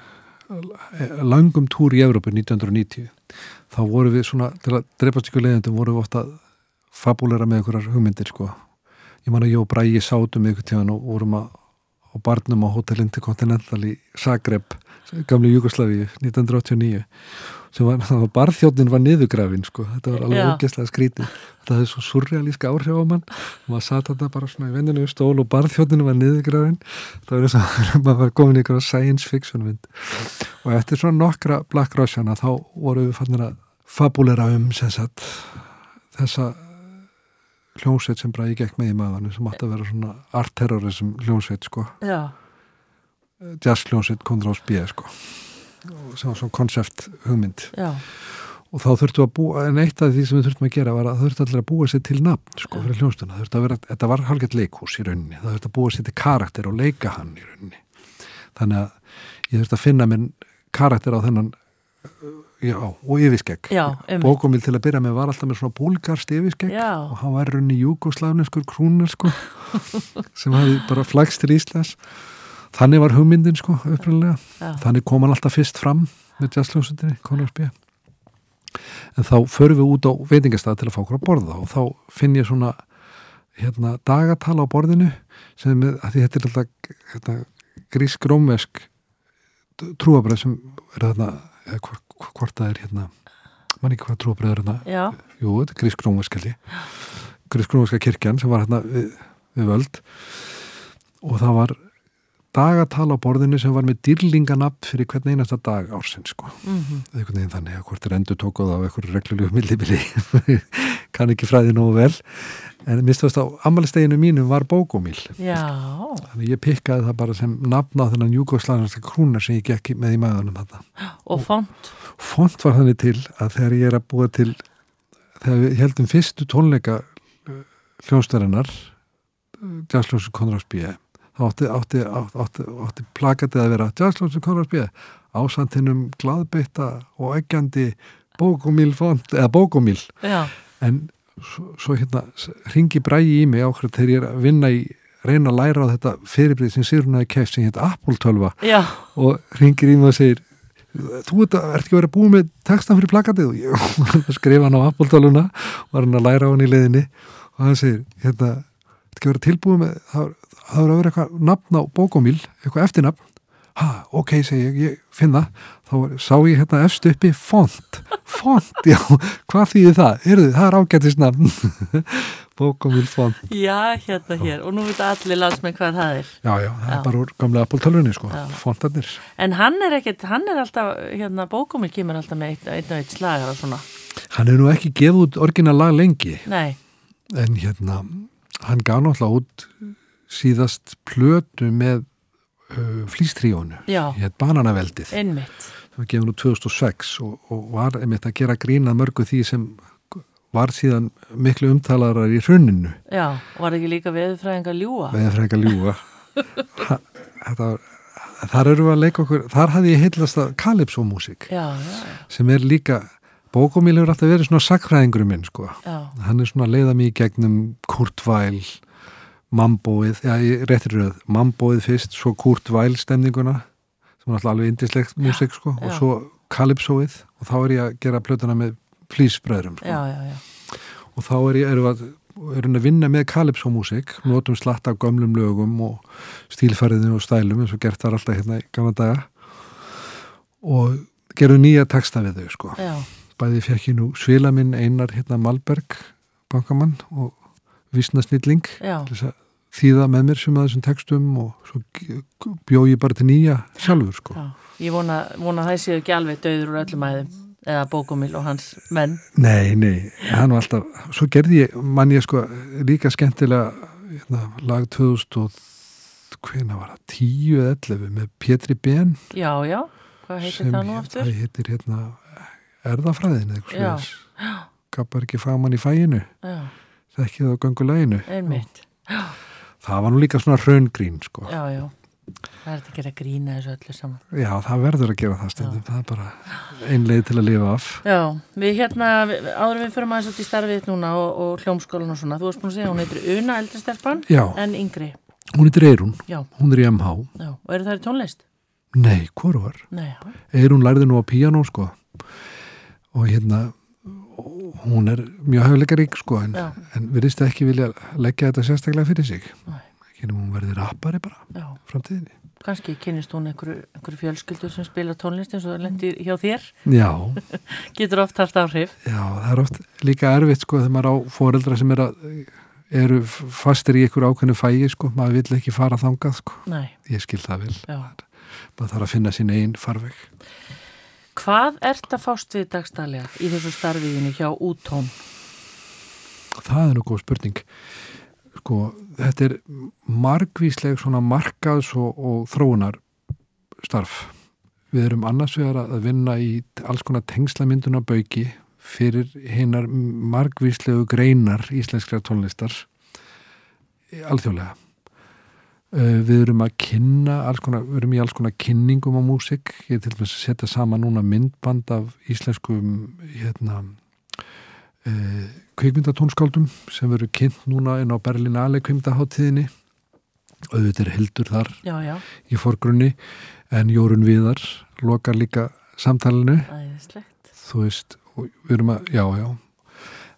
langum túr í Evrópu 1990 þá voru við svona, til að dreipast ykkur leiðendum voru við ofta fabúlera með ykkurar hugmyndir sko ég man að ég og Bræði sátum ykkur tíðan og vorum að á barnum á Hotel Intercontinental í Zagreb, gamli Jugosláfi 1989 sem var, það var barþjóðnin var niðurgrafin sko, þetta var alveg ógeðslega skrítið þetta hefði svo surrealíska áhrif á mann. Maður satt þetta bara svona í venninu stól og barþjóðnin var niðurgrafin það var eins og maður var komin í ykkur science fiction mynd. Og eftir svona nokkra Black Russiana þá voru við fannir að fabulera um sagt, þessa hljómsveit sem bræði gekk með í maðurinn sem átti að vera svona art terrorism hljómsveit sko. Já, jazz hljómsveit kontra á spíða sko. Og sem var svona konsept hugmynd. Já, og þá þurftu að búa, en eitt af því sem við þurftum að gera var að það þurftu allir að búa sér til nafn sko fyrir hljómsveituna, það þurftu að vera, þetta var halgett leikhús í rauninni, það þurftu að búa sér til karakter og leika hann í rauninni. Þannig að ég þurftu að finna minn karakter á þennan já, og Já, einmitt. bókumil til að byrja með var alltaf með svona búlgarst yfiskegg Já. og hann var í rauninni júgoslavneskur krúnar sko sem hafi bara flagst til Íslands. Þannig var hugmyndin sko upprænlega já, þannig kom hann alltaf fyrst fram með jazzljósutinni, B en þá förum við út á veitingastað til að fá okkur að borða og þá finn ég svona hérna, dagatala á borðinu sem er þetta er alltaf hérna, grísk-rómvesk trúabröð sem er þarna hvort, hvort það er hérna mann ekki hvað trúabröð já, jú, þetta er ég. Grísk-rómveska kirkjan sem var hérna við, við völd. Og það var dagatala á borðinu sem var með dýrlinganapp fyrir hvern einasta dag ársins sko. mhm, einhvern veginn þannig að hvort er endur tókuð á einhverju reglulegu millibili kann ekki fræði nógu vel. En mistast á ammælisteginu mínum var bókomíl já, þannig ég pikkaði það bara sem nafna á þennan júgoslanarska krúnar sem ég gekk með í maðunum þetta og font, font var þannig til að þegar ég er að búa til þegar við heldum fyrstu tónleika hljónstærinar Jazzljósu Konrads B. þá átti, átti, átti, átti, plakatið að vera Jazzljósu Konrads B ásantinum glaðbytta og eggjandi bókomíl font eða bókomíl já, en svo, svo hérna ringi bræði í mig ákveð þegar ég er að vinna í reyna að læra á þetta fyrirbrið sem Sýrunaði keft sem hérna Apple 12 já, og ringir í mig og segir þú ert, ert ekki verið að búa með textan fyrir plakatið? Og ég skrifa hann á Apple-töluna var hann að læra á hann í leiðinni. Og hann segir hérna, þetta ekki verið tilbúið með það það verið að vera eitthvað nafn á bókomíl eitthvað eftirnafn. Ha, ok, segi ég, ég finna þá var, sá ég hérna eftir uppi font. Font, já, hvað þýðir það? Heyrðu, það er ágættisnafn bókomíl font. Já, hérna hér, og nú veit allir landsmenn hvað það er. Já, já, það Já. er bara úr gamlega Apple-tölunni sko, Já. fontarnir. En hann er ekkert, hann er alltaf, hérna, bókumil kemur alltaf með einn ein og einn slagar og svona. Hann er nú ekki gefið út orginal lag lengi. Nei, en hérna hann gaf náttúrulega út síðast plötu með uh, flýstríónu já, hér Bananaveldið. Einmitt. Sem var gefin úr 2006 og, og var einmitt að gera grína mörgu því sem var síðan miklu umtalarar í hruninu. Já, var ekki líka veðurfræðinga ljúa frekar ljúga. Ha- þetta var þar eru við að leika okkur, þar hafði ég heillast að já, já, sem er líka, bókomíl hefur alltaf verið svona sakfræðingur minn sko. Já, hann er svona að leiða mig í gegnum Kurt Weill Mambóið, já ég réttir röð Mambóið fyrst, svo Kurt Weill stemninguna sem er alltaf alveg indislegt músik sko, og já. svo Calypsoið og þá er ég að gera plötuna með flýsbröðrum sko. já, já, já. og þá er ég, erum við að erum að vinna með Calypso músik notum slatt af gömlum lögum og stílfæriðinu og stælum eins og gert þar alltaf hérna í gamla daga og gerum nýja texta við þau sko já. bæði fekk ég nú svila minn Einar hérna Malberg bankamann og vísna snilling já. til þess að þýða með mér sem að þessum textum og svo bjó ég bara til nýja sjálfur sko. já. Ég vona, vona að það séu ekki alveg döður úr öllum æðum eða bókumil og hans menn. Nei, nei, hann var alltaf svo gerði ég, mann ég sko líka skemmtilega hérna, lag 2000 og hvena var það? 10 eða 11 með Pétri Ben. Já, já, hvað heitir það nú aftur? það heitir hérna erðafræðin eða eitthvað gafar ekki faman í fæinu Já, þekkið á gönguleginu einmitt. Það var nú líka svona raungrín sko. Já, já, það er þetta að gera grína þessu öllu saman. Já, það verður að gera það stundum, það er bara ein leið til að lifa af. Já, við hérna, áður en við fyrir út í starfið núna og, og hljómskólan og svona, þú varst búin að segja, hún heitir Una Já, en yngri, hún heitir Eirún, já, hún er í MH. já, og eru það í tónlist? Nei, hvor var? Nei, já, Eirún lærði nú á píanó, sko. Og hérna, hún er mjög hefleikarík, sko, en, en virðist ekki vilja leggja þetta sérstaklega fyrir sig. Ekki nema hún verði rappari bara, framtíðinni. kannski kynnist hún einhverju, einhverju fjölskyldur sem spila tónlist eins og það lendir hjá þér, Já, getur oft haft áhrif. já, það er oft líka erfitt, sko, þegar maður á foreldra sem er að, eru fastir í einhverju ákveðnu fægi, sko, maður vill ekki fara þangað, sko. Nei, Ég skil það já. maður þarf að finna sín einn farveg Hvað ert að fást við dagstælega í þessu starfiðinu hjá úttón? það er nú góð spurning. Sko, þetta er margvísleg svona markaðs og, og þróunar starf við erum annars vegar að vinna í alls konar tengslamynduna bauki fyrir hinnar margvíslegu greinar íslenskra tónlistar alþjóðlega við erum að kynna konar, við erum í alls konar kynningum á músik, ég er til dæmis að setja saman núna myndband af íslenskum hérna uh, kvikmyndatónskáldum sem veru kynnt núna inn á Berlinale kvikmyndaháttíðinni og auðvitað er hildur þar Já, já, í forgrunni en Jórun Viðar lokar líka samtalenu þú veist, við erum að, já, já.